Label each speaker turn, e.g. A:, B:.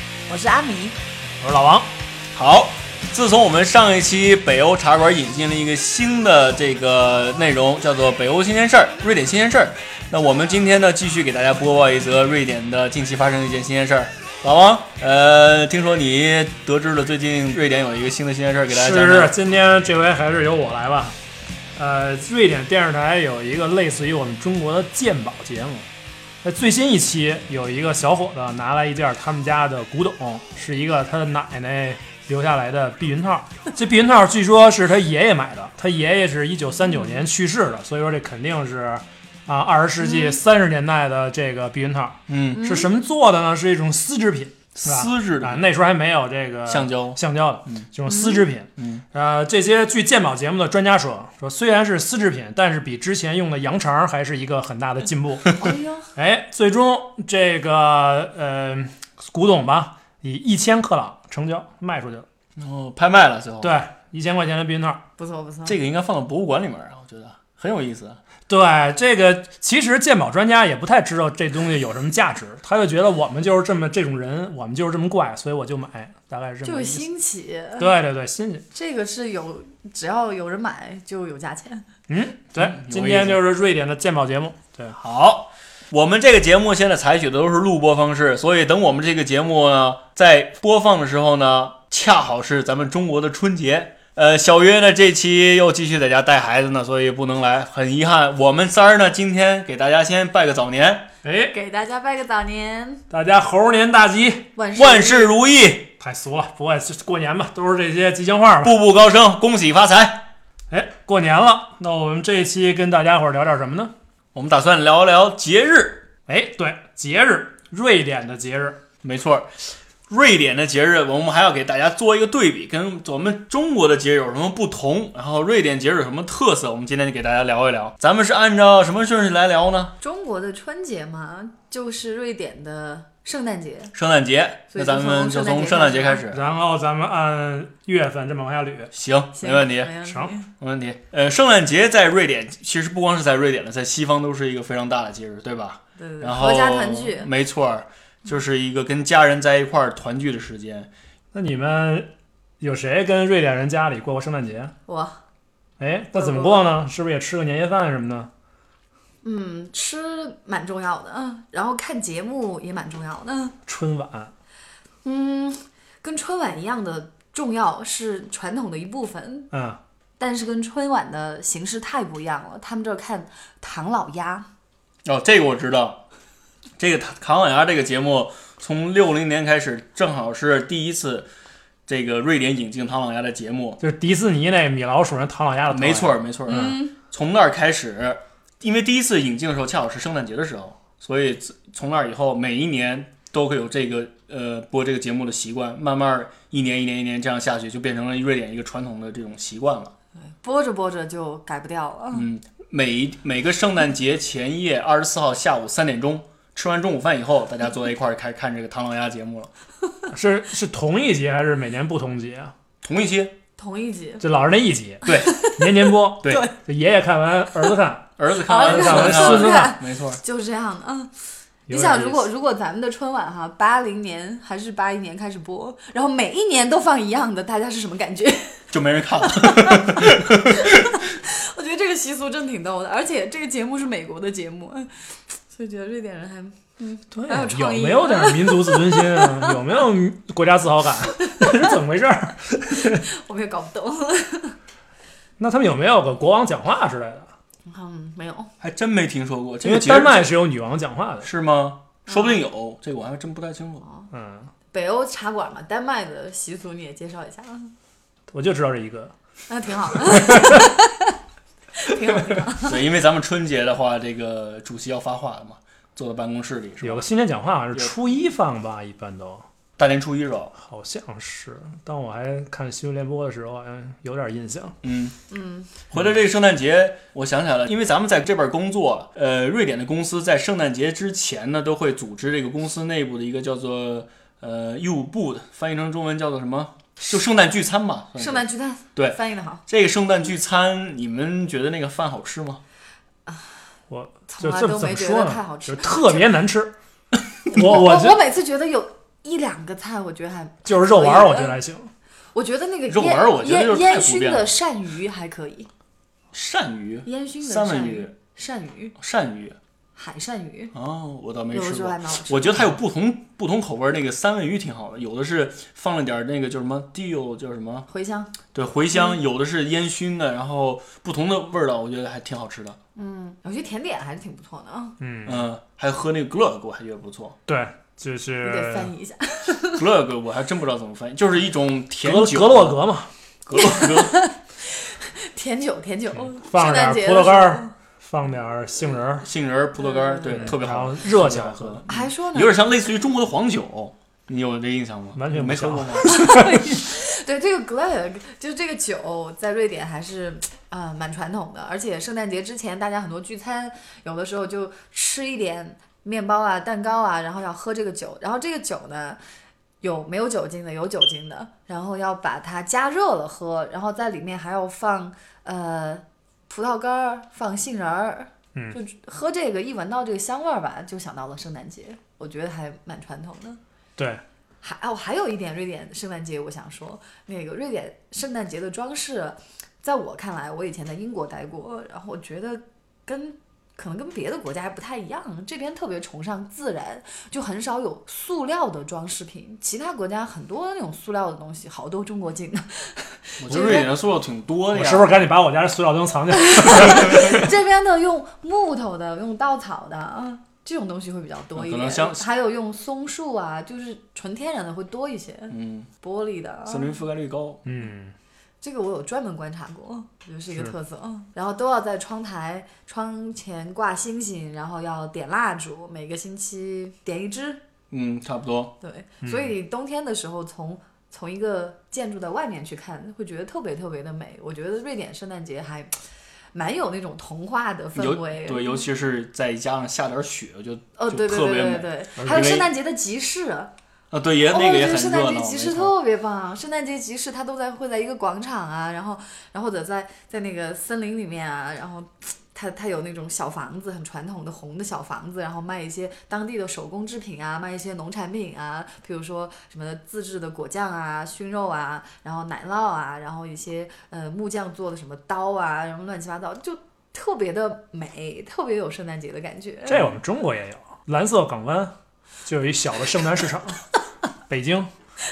A: 我是阿米，
B: 我说老王，
C: 好，自从我们上一期北欧茶馆引进了一个新的这个内容，叫做北欧新鲜事儿、瑞典新鲜事儿。那我们今天呢，继续给大家播报一则瑞典的近期发生的一件新鲜事儿。老王，呃，听说你得知了最近瑞典有一个新的新鲜事儿，给大家
B: 是
C: 讲讲。
B: 是，今天这回还是由我来吧。呃，瑞典电视台有一个类似于我们中国的鉴宝节目。在最新一期，有一个小伙子拿来一件他们家的古董，是一个他奶奶留下来的避孕套。这避孕套据说是他爷爷买的，他爷爷是一九三九年去世的，所以说这肯定是啊二十世纪三十年代的这个避孕套。
C: 嗯，
B: 是什么做的呢？是一种丝织品，是吧？
C: 丝质
B: 啊，
C: 的
B: 那时候还没有这个
C: 橡胶，
B: 橡胶的
C: 嗯
B: 这种丝织品。
C: 嗯，
B: 呃，这些据鉴宝节目的专家说，说虽然是丝织品，但是比之前用的羊肠还是一个很大的进步。
A: 哎呦，
B: 哎，最终这个呃古董吧，以一千克朗成交卖出去了。
C: 哦，拍卖了最后。，
B: 对，一千块钱的避孕套。
A: 不错不错，
C: 这个应该放到博物馆里面啊，我觉得很有意思。
B: 对，这个其实鉴宝专家也不太知道这东西有什么价值，他就觉得我们就是这么这种人，我们就是这么怪，所以我就买，大概是这么
A: 就是
B: 个意思。
A: 新呃奇，
B: 对对对，新鲜。
A: 这个是有，只要有人买就有价钱。
B: 嗯，对
C: 嗯，有
B: 今
C: 意
B: 天
C: 思
B: 就是瑞典的鉴宝节目。对，
C: 好，我们这个节目现在采取的都是录播方式，所以等我们这个节目呢在播放的时候呢，恰好是咱们中国的春节。呃，小约呢这期又继续在家带孩子呢，所以不能来，很遗憾。我们仨儿呢今天给大家先拜个早年，
B: 哎，
A: 给大家拜个早年，
B: 大家猴年大吉，
A: 万事
C: 万事如意，
B: 太俗了，不过过年嘛，都是这些吉祥话嘛。
C: 步步高升，恭喜发财。
B: 哎，过年了，那我们这一期跟大家伙儿聊点什么呢？
C: 我们打算聊聊节日，
B: 哎，对，节日，瑞典的节日，
C: 没错儿，瑞典的节日，我们还要给大家做一个对比，跟我们中国的节日有什么不同，然后瑞典节日有什么特色，我们今天就给大家聊一聊。咱们是按照什么顺序来聊呢？
A: 中国的春节嘛，就是瑞典的圣诞节，
C: 圣诞节，那
A: 所以就
C: 咱们就从
A: 从
C: 圣诞
A: 圣诞
C: 节
A: 节
C: 开
A: 开
C: 始。
B: 然后咱们按月份这么往下捋。
C: 行，
A: 行
C: 没问题，
A: 没问题
B: 成
C: 没问题。呃，圣诞节在瑞典，其实不光是在瑞典了，在西方都是一个非常大的节日，对吧？
A: 对对对，
C: 然后
A: 合家团聚，
C: 没错儿，就是一个跟家人在一块儿团聚的时间。
B: 那你们有谁跟瑞典人家里过过圣诞节？
A: 哇，
B: 哎，那怎么过呢？是不是也吃个年夜饭什么的？
A: 嗯，吃蛮重要的，嗯，然后看节目也蛮重要的，
B: 春晚，
A: 嗯，跟春晚一样的重要是传统的一部分，
B: 嗯，
A: 但是跟春晚的形式太不一样了。他们这儿看唐老鸭，
C: 哦，这个我知道，这个《唐唐老鸭》这个节目从六零年开始，正好是第一次这个瑞典引进唐老鸭的节目。
B: 就是迪士尼那米老鼠那唐老鸭的。
C: 没错，儿，没错儿，
A: 嗯，
C: 从那儿开始，因为第一次引进的时候恰好是圣诞节的时候，所以自从那儿以后，每一年都会有这个呃播这个节目的习惯，慢慢儿一年一年一年这样下去，就变成了瑞典一个传统的这种习惯了。
A: 播着播着就改不掉了。
C: 嗯，每一每个圣诞节前夜二十四号下午三点钟。吃完中午饭以后，大家坐在一块儿开始看这个唐老鸭节目了。
B: 是是同一集还是每年不同集啊？
C: 同一期
A: 同一 集，
B: 就老是那一集，
C: 对，
B: 年 年播，
C: 对，
B: 就爷爷看完，儿子看，
C: 儿子看完，
A: 儿
C: 儿
A: 子
C: 看完，
B: 看
C: 孙
B: 完
C: 子
B: 孙子
C: 看，没错。
A: 就是这样的。嗯， 你
B: 有点
A: 想，
B: 意思
A: 如果如果咱们的春晚哈，八零年还是八一年开始播，然后每一年都放一样的，大家是什么感觉？
C: 就没人看了。
A: 我觉得这个习俗真挺逗的，而且这个节目是美国的节目， 嗯所以觉得瑞典人还嗯
B: 对
A: 还有创意
B: 没哎有点民族自尊心啊？有没有国家自豪感？ 这是怎么回事儿？
A: 我们也搞不懂。
B: 那他们有没有个国王讲话之类的？
A: 嗯，没有，
C: 还真没听说过这
B: 因
C: 个
B: 为
C: 节日
B: 丹麦是有女王讲话的，
C: 是吗？说不定有，这个我还真不太清楚。
A: 哦
B: 嗯，
A: 北欧茶馆嘛，丹麦的习俗你也介绍一 下，
B: 我就知道这一个。
A: 那挺 好的，挺好挺好。
C: 对，因为咱们春节的话，这个主席要发话的嘛，坐在办公室里是
B: 有
C: 吧？
B: 个新年讲话好像是初一放吧，一般都
C: 大年初一是吧？
B: 好像是。当我还看新闻联播的时候，好像有点印象。
C: 嗯，
A: 嗯，
C: 回到这个圣诞节，我想起来了，因为咱们在这边工作，呃，瑞典的公司在圣诞节之前呢，都会组织这个公司内部的一个叫做呃 U 部的，翻译成中文叫做什么？就圣诞聚餐嘛，算是
A: 圣诞聚餐，
C: 对
A: 翻译的好，
C: 这个圣诞聚餐，你们觉得那个饭好吃吗？
B: 我
A: 从
B: 就
A: 来
B: 这么
A: 都
B: 怎
A: 没
B: 么
A: 觉
B: 说
A: 得
B: 呢
A: 太好吃
B: 就。特别 难吃。我
A: 我
B: 我
A: 我
B: 就
A: 每次觉得有一两个菜，我觉得还，
B: 就是肉丸儿，我觉得还行。
A: 我觉得那个
C: 肉
A: 腌
C: 丸儿我觉得就是太
A: 腌烟
C: 普
A: 熏
C: 遍了
A: 的鳝鱼还可以，
C: 鳝鱼、
A: 烟熏的
C: 三文
A: 鳝
C: 鱼、
A: 鳝鱼、
C: 鳝鱼
A: 海鳝鱼，
C: 哦，我倒没
A: 有的
C: 吃
A: 时候
C: 过
A: 还。蛮好吃的。
C: 我觉得它有不同不同口味儿，那个三文鱼挺好的，有的是放了点儿那个叫什么 dill 叫什么
A: 茴香，
C: 对茴
B: 嗯
C: 香，有的是烟熏的，然后不同的味儿道，我觉得还挺好吃的。
A: 嗯，我觉得甜点还是挺不错的啊。
B: 嗯，
C: 嗯，还喝那个 glug 我还觉得不错
B: 对，就
A: 你
B: 是
A: 得翻译一下，
C: ，glug 我还真不知道怎么翻译，就是一种甜
B: 格
C: 酒。
B: 格洛格嘛，
C: 格洛格，
A: 甜酒甜酒，
B: 嗯
A: 嗯
B: 放
A: 圣诞
B: 点儿
A: 节
B: 葡
A: 的
B: 萄
A: 时
B: 干
A: 候嗯
B: 儿，放点儿杏仁儿，
C: 杏仁儿、葡萄干儿，对，特别
B: 嗯然
C: 好
B: 后
C: 喝，
B: 热起来
C: 特别好
B: 喝。
C: 喝。
A: 还说呢
C: 有，点像类似于中国的黄酒，你有这印象吗？
B: 完全不
C: 没喝
B: 像
C: 过 吗？
A: 对这个 Glögg，就这个酒在瑞典还是啊、呃蛮传统的，而且圣诞节之前大家很多聚餐，有的时候就吃一点面包啊、蛋糕啊，然后要喝这个酒，然后这个酒呢。有没有酒精的？有酒精的，然后要把它加热了喝，然后在里面还要放呃葡萄干儿，放杏仁儿，
B: 嗯
A: 就喝这个一闻到这个香味儿吧，就想到了圣诞节，我觉得还蛮传统的。
B: 对，
A: 还哦，还有一点，瑞典圣诞节，我想说，那个瑞典圣诞节的装饰，在我看来，我以前在英国待过，然后我觉得跟可能跟别的国家还不太一样，这边特别崇尚自然，就很少有塑料的装饰品。其他国家很多那种塑料的东西，好多中国进的，
C: 我觉得瑞典的塑料挺多的
B: 我
C: 呀。
B: 是不是赶紧把我家的塑料灯藏起来？
A: 这边的用木头的，用稻草的啊，这种东西会比较多一
C: 嗯可
A: 点
C: 能像，
A: 还有用松树啊，就是纯天然的会多一些，
C: 嗯，
A: 玻璃的啊。
C: 森林覆盖率高。
B: 嗯，
A: 这个我有专门观察过，我觉得是一个
B: 是
A: 特色。嗯然后都要在窗台窗前挂星星，然后要点蜡烛，每个星期点一支。
C: 嗯，差不多。
A: 对，所以冬天的时候从从一个建筑的外面去看，会觉得特别特别的美。我觉得瑞典圣诞节还蛮有那种童话的
C: 尤
A: 氛围。
C: 对，尤其是再加上下点雪，我就
A: 哦，
C: 就
A: 对对
C: 特
A: 对
C: 别美
A: 对对，
C: 而
A: 还有
C: 因为
A: 圣诞节的集市，
C: 啊，对，也那
A: 哦，
C: 个也
A: 对
C: 很
A: 圣
C: 热
A: 诞
C: 闹。
A: 节
C: 没
A: 集市
C: 错
A: 特别棒，圣诞节集市它都在会在一个广场啊，然后然后或者在在那个森林里面啊，然后它它有那种小房子，很传统的红的小房子，然后卖一些当地的手工制品啊，卖一些农产品啊，比如说什么自制的果酱啊、熏肉啊，然后奶酪啊，然后一些呃木匠做的什么刀啊，什么乱七八糟，就特别的美，特别有圣诞节的感觉。
B: 这我们中国也有，蓝色港湾就有一小的圣诞 市场，北京，